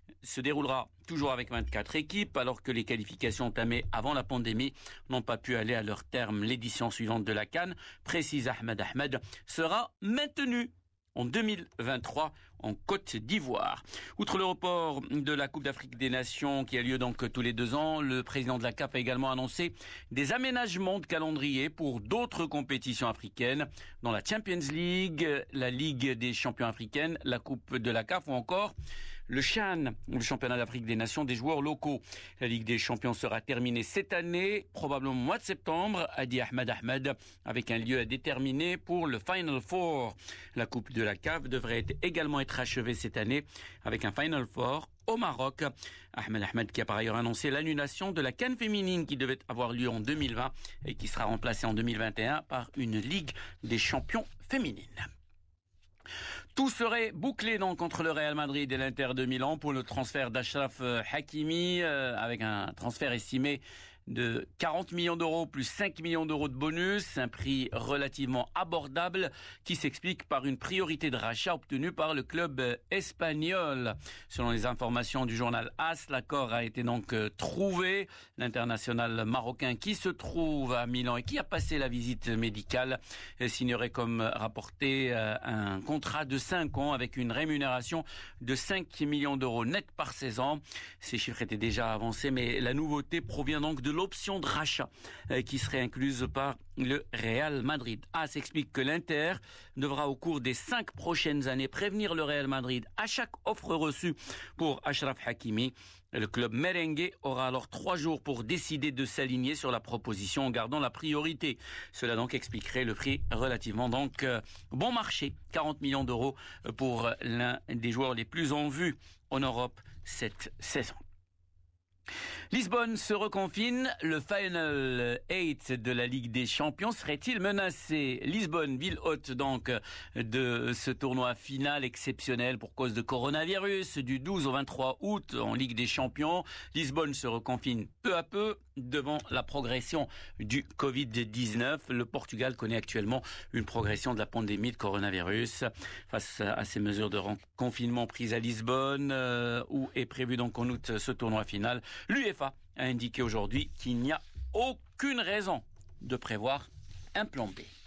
se déroulera toujours avec 24 équipes, alors que les qualifications entamées avant la pandémie n'ont pas pu aller à leur terme. L'édition suivante de la Cannes, précise Ahmed Ahmed, sera maintenue en 2023 en Côte d'Ivoire. Outre le report de la Coupe d'Afrique des Nations qui a lieu donc tous les deux ans, le président de la CAP a également annoncé des aménagements de calendrier pour d'autres compétitions africaines, dans la Champions League, la Ligue des champions africaines, la Coupe de la CAF ou encore le CHAN, le championnat d'Afrique des Nations des joueurs locaux. La Ligue des champions sera terminée cette année, probablement au mois de septembre, a dit Ahmed Ahmed, avec un lieu à déterminer pour le Final Four. La Coupe de la CAF devrait également être achevée cette année avec un Final Four au Maroc. Ahmed Ahmed qui a par ailleurs annoncé l'annulation de la Cannes féminine qui devait avoir lieu en 2020 et qui sera remplacée en 2021 par une Ligue des champions féminines. Tout serait bouclé donc contre le Real Madrid et l'Inter de Milan pour le transfert d'Ashraf euh, Hakimi euh, avec un transfert estimé de 40 millions d'euros plus 5 millions d'euros de bonus, un prix relativement abordable qui s'explique par une priorité de rachat obtenue par le club espagnol. Selon les informations du journal AS, l'accord a été donc euh, trouvé. L'international marocain qui se trouve à Milan et qui a passé la visite médicale signerait comme rapporté euh, un contrat de 5 ans avec une rémunération de 5 millions d'euros net par saison. Ces chiffres étaient déjà avancés, mais la nouveauté provient donc de l'option de rachat euh, qui serait incluse par le Real Madrid. Ah, s'explique que l'Inter devra au cours des cinq prochaines années prévenir le Real Madrid à chaque offre reçue pour Ashraf Hakimi. Le club merengue aura alors trois jours pour décider de s'aligner sur la proposition en gardant la priorité. Cela donc expliquerait le prix relativement donc euh, bon marché, 40 millions d'euros pour l'un des joueurs les plus en vue en Europe cette saison. Lisbonne se reconfine. Le Final 8 de la Ligue des Champions serait-il menacé? Lisbonne, ville haute donc de ce tournoi final exceptionnel pour cause de coronavirus du 12 au 23 août en Ligue des Champions. Lisbonne se reconfine peu à peu devant la progression du Covid-19. Le Portugal connaît actuellement une progression de la pandémie de coronavirus. Face à ces mesures de confinement prises à Lisbonne, euh, où est prévu donc en août ce tournoi final, l'UEFA a indiqué aujourd'hui qu'il n'y a aucune raison de prévoir un plan B.